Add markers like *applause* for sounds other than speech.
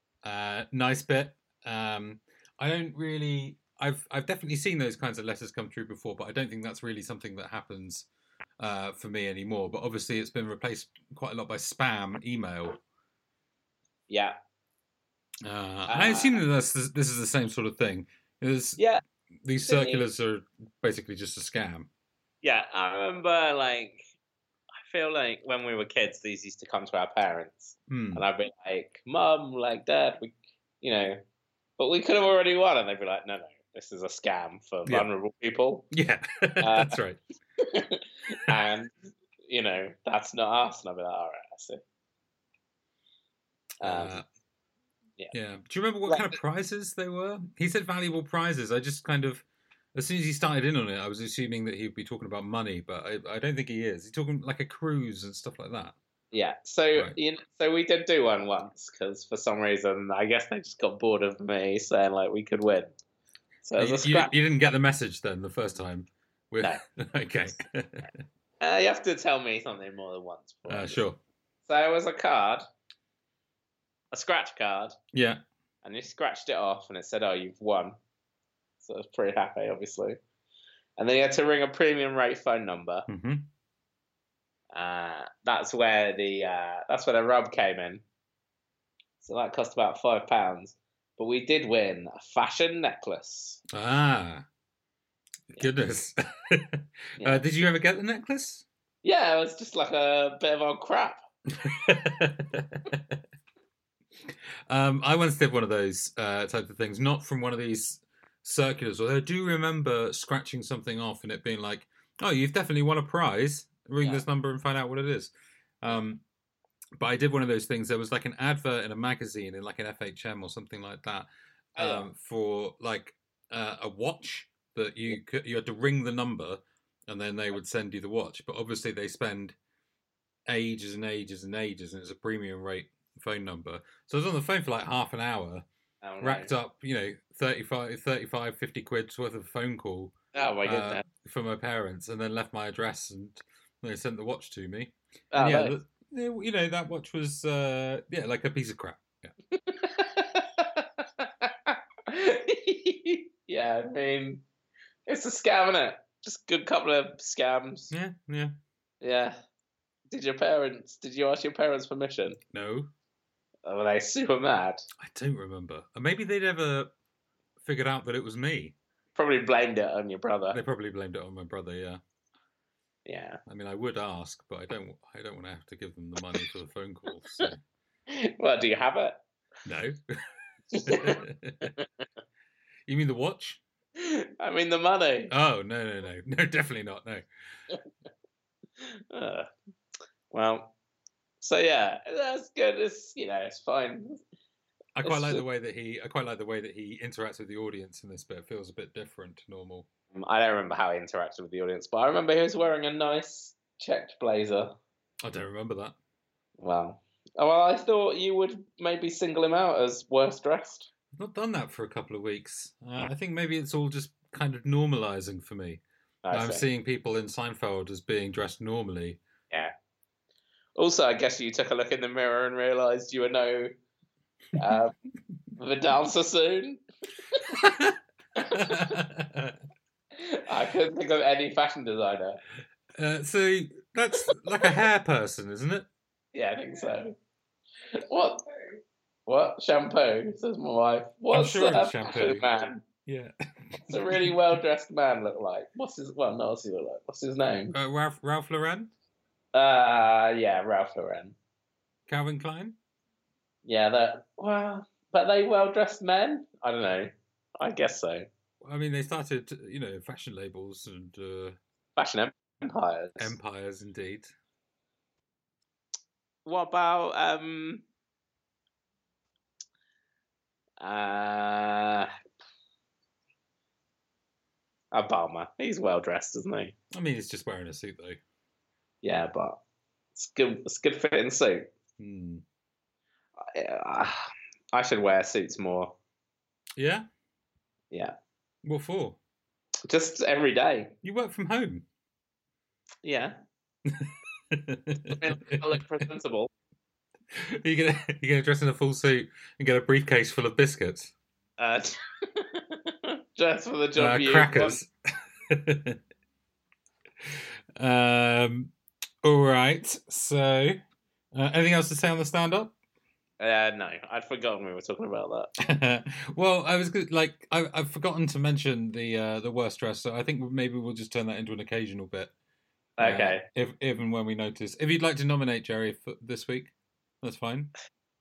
Uh, nice bit. Um, I don't really. I've I've definitely seen those kinds of letters come through before, but I don't think that's really something that happens uh, for me anymore. But obviously, it's been replaced quite a lot by spam email. Yeah. Uh, and I assume that that's, this is the same sort of thing. There's- Yeah. These Sydney. circulars are basically just a scam. Yeah. I remember like I feel like when we were kids these used to come to our parents. Hmm. And I'd be like, Mum, like Dad, we, you know, but we could have already won. And they'd be like, No, no, this is a scam for Yeah. vulnerable *laughs* people, Yeah, uh, that's right. and you know that's not us. And I'd be like, All right, I see. Um, Uh, yeah. Do you remember what Like kind of prizes they were? He said valuable prizes. I just kind of, as soon as he started in on it, I was assuming that he'd be talking about money, but I, I don't think he is. He's talking like a cruise and stuff like that. yeah. So Right. you know, so we did do one once because for some reason I guess they just got bored of me saying like we could win. So it You, was a you, scrap. you didn't get the message then the first time. With, No. *laughs* okay. *laughs* Uh, you have to tell me something more than once. uh, probably. sure. So it was a card, a scratch card. Yeah. and they scratched it off and it said, "Oh, you've won." So I was pretty happy, obviously. And then you had to ring a premium rate phone number. hmm Uh, that's where the uh, that's where the rub came in. So that cost about five pounds, But we did win a fashion necklace. Ah, goodness. *laughs* uh, Yeah. did you ever get the *laughs* necklace? Yeah, it was just like a bit of old crap. um, I once did one of those uh, type of things, not from one of these circulars, although I do remember scratching something off and it being like, oh, you've definitely won a prize. Ring Yeah. this number and find out what it is. Um, but I did one of those things. There was like an advert in a magazine, in like an FHM or something like that, Oh, yeah. um, for like uh, a watch that you could, you had to ring the number and then they would send you the watch. But obviously, they spend ages and ages and ages, and it's a premium rate phone number. So I was on the phone for like half an hour, Oh, no. racked up, you know, 35, 35 50 quid's worth of phone call Oh my uh, goodness. for my parents, and then left my address and they sent the watch to me. And Oh, uh, yeah, no. th- yeah, you know, that watch was, uh, yeah, like a piece of crap. Yeah. *laughs* yeah, I mean, it's a scam, is it? Just a good couple of scams. Yeah, yeah. Yeah. Did your parents? Did you ask your parents' permission? No, Oh, Were they super mad? I don't remember. And maybe they'd ever figured out that it was me. Probably blamed it on your They brother. probably blamed it on my brother, yeah. Yeah. I mean, I would ask, but I don't. I don't want to have to give them the money for the phone call. So. *laughs* Well, do you have it? No. *laughs* you mean the watch? I mean, the money. Oh no no no no definitely not no. Ugh. well, so yeah, that's good. It's you know, it's fine. I quite It's like ju- the way that he. I quite like the way that he interacts with the audience in this bit. It feels a bit different to normal. Um, I don't remember how he interacted with the audience, but I remember he was wearing a nice checked blazer. I don't remember that. Wow. Oh, well, I thought you would maybe single him out as worst dressed. I've not done that for a couple of weeks. Uh, I think maybe it's all just kind of normalizing for me. I I'm see. seeing people in Seinfeld as being dressed *laughs* normally. *laughs* Also, I guess you took a look in the mirror and realised you were no *laughs* um, Vidal Sassoon. I couldn't think of any fashion designer. uh, so that's like a hair person, isn't it? Yeah, I think so. What? What shampoo? Says my wife. What's sure a it's shampoo. fashion man? Yeah. What's a really well dressed man look like? What's his? Well, not what's he look like? What's his name? Uh, Ralph Ralph Lauren, Uh yeah, Ralph Lauren. Calvin Klein. Yeah, that. Well, but they well dressed men. I don't know. I guess so. I mean, they started, you know, fashion labels and uh, Fashion empires. empires, indeed. what about um? Uh, Obama. He's well dressed, isn't he? I mean, he's just wearing a suit, though. Yeah, but it's good. It's good fitting suit. Hmm. Yeah, I should wear suits more. Yeah. Yeah. What for? Just every day. You work from home. *laughs* *laughs* Yeah. And I Are look presentable. you gonna you gonna dress in a full suit and get a briefcase full of biscuits, Uh, *laughs* just for the job uh, you crackers? *laughs* um. All right. So, uh, anything else to say on the stand up? want. Uh, no, I'd forgotten we were talking about that. *laughs* well, I was go- like, I, I've forgotten to mention the uh, the worst dress, so I think maybe we'll just turn that into an occasional bit. uh, Okay. if even when we notice, if you'd like to nominate Jerry for this week, that's fine.